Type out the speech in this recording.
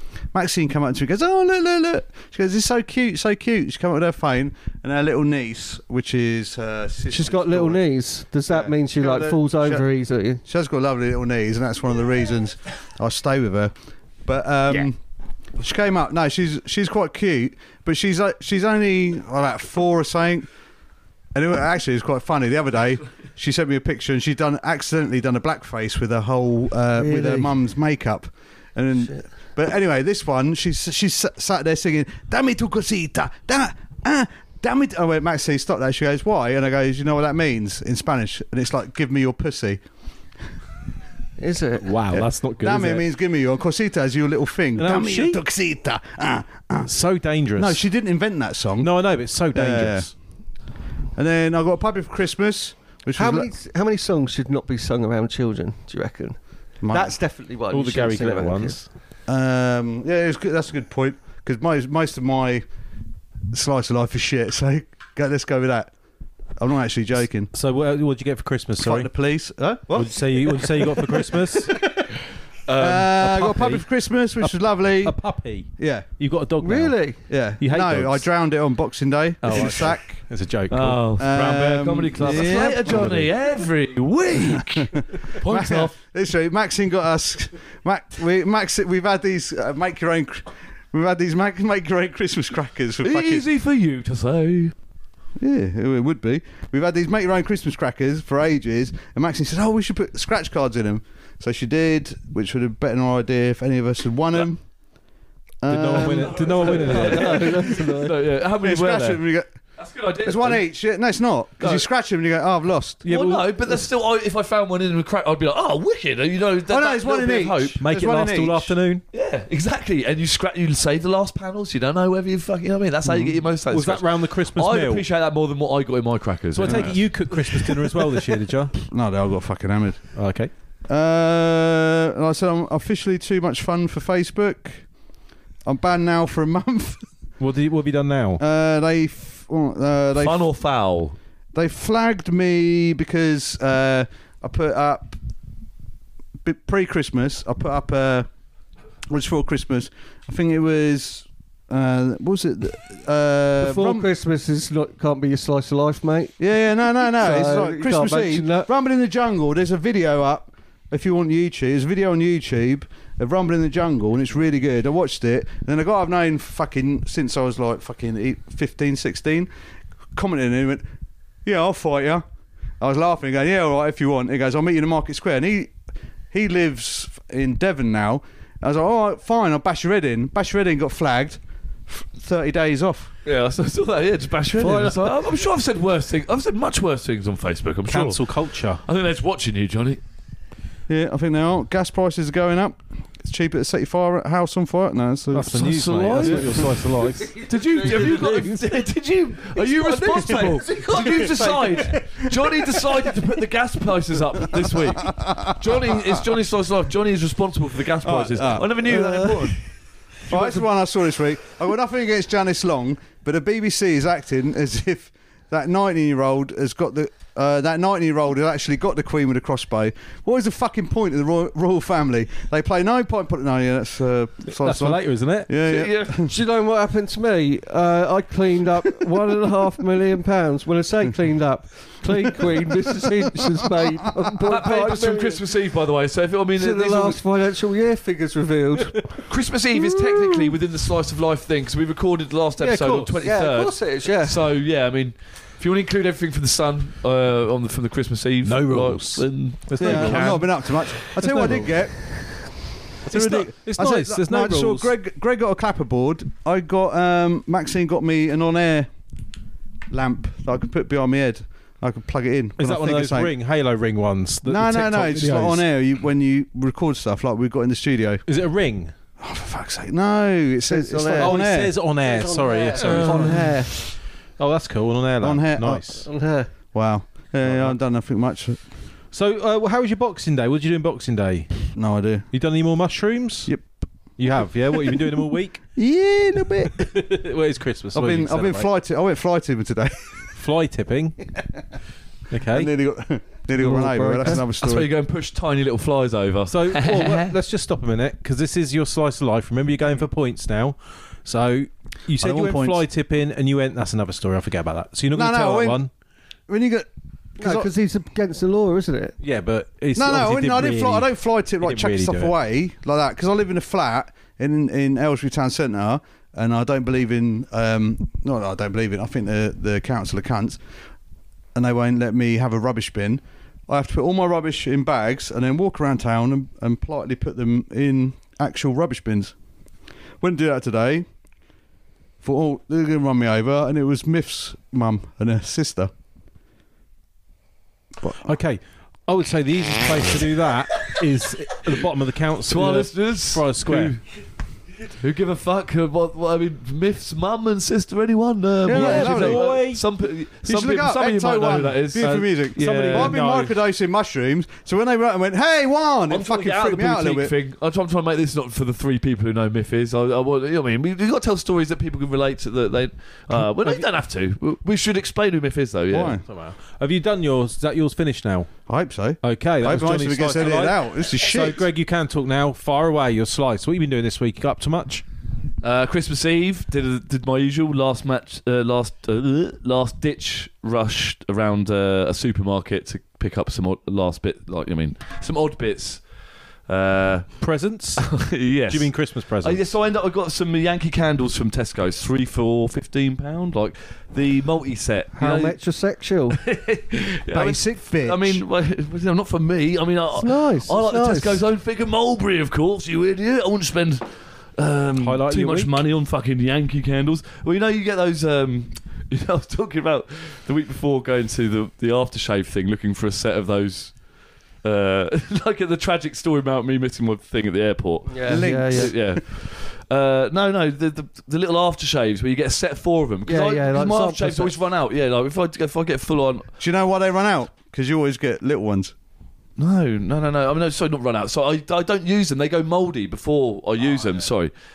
Maxine came up to me and goes, Oh, look, look, look. She goes, This is so cute, so cute. She came up with her phone and her little niece, which is uh, her sister's She's got little daughter. knees. Does that Yeah. mean she She's got like the- falls she- over easily? She has got lovely little knees, and that's one of the reasons I stay with her. But um, she came up. No, she's she's quite cute, but she's like she's only about four or something. And it wa- actually, it's quite funny. The other day, she sent me a picture, and she'd done accidentally done a blackface with her whole uh, with her Really? mum's makeup, and. Then, but anyway, this one, she's she's sa- sat there singing, "Dammi tu cosita, da, ah, dammi." tu-" I went, Maxie, stop that. She goes, "Why?" And I goes, "You know what that means in Spanish?" And it's like, "Give me your pussy." Is it? Wow, that's not good. Dame is it? means give me your cosita is your little thing. No, Dame she- your cosita. Ah, ah. so dangerous. No, she didn't invent that song. No, I know, but it's so dangerous. And then I got a puppy for Christmas, which How was many like- how many songs should not be sung around children? Do you reckon? Mine. That's definitely one. All you the shouldn't Gary sing Glitter around ones. um, yeah, it was good. that's a good point because most most of my slice of life is shit. So go, let's go with that. I'm not actually joking. So what what did you get for Christmas? Sorry, Fuck the police. Huh? What? what did you say? You, what did you say you got for Christmas? Um, Uh, I got a puppy? puppy for Christmas, which was lovely. a puppy. yeah, You got a dog? now? Really? yeah. You hate no, dogs. I drowned it on Boxing Day Oh, in okay. the sack. It's a joke. cool. Oh, Brown Bear Um, Comedy Club. yeah. That's later, Johnny, every week. Point off. Literally, Maxine got us. Mac, we, Max, we've had these uh, make your own. cr- We've had these make, make your own Christmas crackers for fucking. Easy for you to say. Yeah, it would be. We've had these make your own Christmas crackers for ages, and Maxine said, "Oh, we should put scratch cards in them." So she did, which would have been an idea if any of us had won them. Did no one win it? Did no one win it? No, yeah. How many You were scratch there? them and you go, That's a good idea. it's one each. Yeah, no, it's not because No. you scratch them and you go, "Oh, I've lost." Yeah, well, but- no, but that's still. I, if I found one in a crack, I'd be like, "Oh, wicked!" You know, that, Oh no, that it's one little in bit each. of hope. Make There's it one in last all each. afternoon. Yeah, exactly. And you scratch, you save the last panels. You don't know whether you fucking. You know what I mean, that's how you get your most. Mm. Was that satisfaction. round the Christmas I meal? appreciate that more than what I got in my crackers. So I take it you cooked Christmas dinner as well this year, did you? No, they all got fucking hammered. Okay. Uh, and I said I'm officially too much fun for Facebook. I'm banned now for a month. What, did, what have you done now? Uh, they f- uh, they Fun or foul? they flagged me because uh, I put up pre Christmas. I put up uh, it was for Christmas. I think it was uh, what was it? Uh, Before Rum- Um, Christmas is not can't be your slice of life, mate. yeah, yeah, no, no, no. it's So, like you Christmas can't mention Eve. that. Rumble in the Jungle. There's a video up if you want YouTube. There's a video on YouTube of Rumble in the Jungle, and it's really good. I watched it, and then a guy I've known fucking since I was like fucking eight- 15, 16 commented and he went, yeah, I'll fight you. I was laughing, going, yeah, all right, if you want. He goes, I'll meet you in the market square. And he he lives in Devon now. I was like, all right, fine, I'll bash your head in. Bash your head in, got flagged. F- 30 days off. Yeah, I saw, saw that. Yeah, just bash your head in. Fine. It's like, I'm I'm sure I've said worse things. I've said much worse things on Facebook. I'm sure. Cancel culture. I think they're just watching you, Johnny. Yeah, I think they are. Gas prices are going up. It's cheaper to set your fire, house on fire now. So That's the news, mate. That's what your slice of life. Did you? Have you got? Did you? Are you responsible? Did you decide? Johnny decided to put the gas prices up this week. Johnny is Johnny's slice of life. Johnny is responsible for the gas prices. uh, I never knew that important. Right, that's Oh, the one I saw this week. I've got nothing against Janice Long, but the BBC is acting as if that 19-year-old has got the uh, that 19-year-old has actually got the Queen with a crossbow. What is the fucking point of the royal, royal family? They play no point. Put no, yeah, that's uh, so- That's so- for later, isn't it? Yeah, yeah. Do you know what happened to me? Uh, I cleaned up one and a half million pounds. When I say cleaned up, clean queen Mrs. Hinch has made. That paper's from Christmas Eve, by the way. So if I mean, To the these are- last financial year figures revealed. Christmas Eve is technically Mm. within the slice of life thing because we recorded the last episode on twenty Yeah, of third. course it is. Yeah. So yeah, I mean, if you want to include everything from the sun uh, on the, from the Christmas Eve, No like, rules. then There's Yeah, no I've can. not been up to much. I tell you no what I did rules. get. It's, Really- not, it's I said- nice. There's no, I just saw rules. Greg. Greg got a clapperboard. I got um, Maxine got me an on-air lamp that I could put behind my head. I could plug it in. when Is I that one of think those something. ring Halo ring ones? that No, the no, no. TikTok It's just like videos? on air you, when you record stuff, like we've got in the studio. Is it a ring? Oh, for fuck's sake! No, it says it's, on like air. oh, on it air. says on air. Sorry, yeah, sorry. on air. Oh, that's cool. On air. On lad. air. Oh. Nice. on her. Wow. Yeah, yeah, I've done nothing much. So, uh, well, how was your Boxing Day? What did you do in Boxing Day? No idea. You done any more mushrooms? Yep. You have, yeah. What you been doing them all week? Yeah, a little bit. well, it's Christmas. I've what been you I've been celebrate. fly t- I went fly tipping today. fly tipping. I Okay. nearly got nearly got run over. but That's another that's where story. you go and push tiny little flies over. So well, well, let's just stop a minute because this is your slice of life. Remember, you're going for points now. So you said don't you want went points. fly tipping, and you went. That's another story. I forget about that. So No, you're not going to no, tell I went- that one. When you go, No, because he's against the law, isn't it? Yeah, but it's No, no, I, obviously wouldn't- I didn't didn't fly. I really- don't fly tip you like didn't chuck really stuff do it. away like that because I live in a flat in in Aylesbury Town Centre, and I don't believe in. Um, no, no, I don't believe in. I think the the council are cunts, and they won't let me have a rubbish bin. I have to put all my rubbish in bags and then walk around town and, and politely put them in actual rubbish bins. Wouldn't do that today. Thought, oh, they're going to run me over, and it was Miff's mum and her sister. Okay, I would say the easiest place to do that is at the bottom of the to our council. listeners, Friar Square. who, who give a fuck? uh, What, what I mean, Miff's mum and sister, anyone? Uh, Yeah, what- lovely. uh, some pe- You some should look people, up some of you Ecto might know One. who that is. Beautiful Uh, music. yeah. Somebody Well, I've might been know. microdosing mushrooms, so when they wrote and went, "Hey, Juan," I'm it trying to fucking get out freaked of the me out a little boutique bit. thing. I'm trying, to make this not for the three people who know Miff is. I, I, want- you know what I mean, we, have got to tell stories that people can relate to. That they, uh, well, they don't have to. We- We should explain who Miff is, though. Yeah. Why? Somehow. Have you done yours? Is that yours finished now? I hope so. Okay, that I hope most of was Johnny's it gets slice of edited life. out. This is So, shit. Greg, you can talk now. Fire away your slice. What have you been doing this week? You got up to much? Uh, Christmas Eve did did my usual last match, uh, last uh, last ditch rush around uh, a supermarket to pick up some odd, last bit, like I mean, some odd bits. Uh, Presents? Oh, yes. Do you mean Christmas Uh, presents? yeah, so I end up. I got some Yankee candles from Tesco's, three for fifteen pound, like the multi set. How metrosexual. Basic bitch. I mean, well, no, not for me. I mean, I, It's nice, I like it's the nice. Tesco's own figure mulberry, of course. You idiot! I wouldn't spend um, Highlight of too your much week. money on fucking Yankee candles. Well, you know, you get those. Um, you know, I was talking about the week before going to the the aftershave thing, looking for a set of those. Uh, like at the tragic story about me missing my thing at the airport. yeah, yeah, yeah. Yeah. Uh, no, no, the, the the little aftershaves where you get a set of four of them. 'Cause Yeah, I, yeah, 'cause like my sample aftershaves always sets. run out. Yeah, like if I if I get full on, do you know why they run out? Because you always get little ones. no, no, no, no. I mean, no, sorry, not run out. So I, I don't use them. They go mouldy before Oh, I use them. Sorry.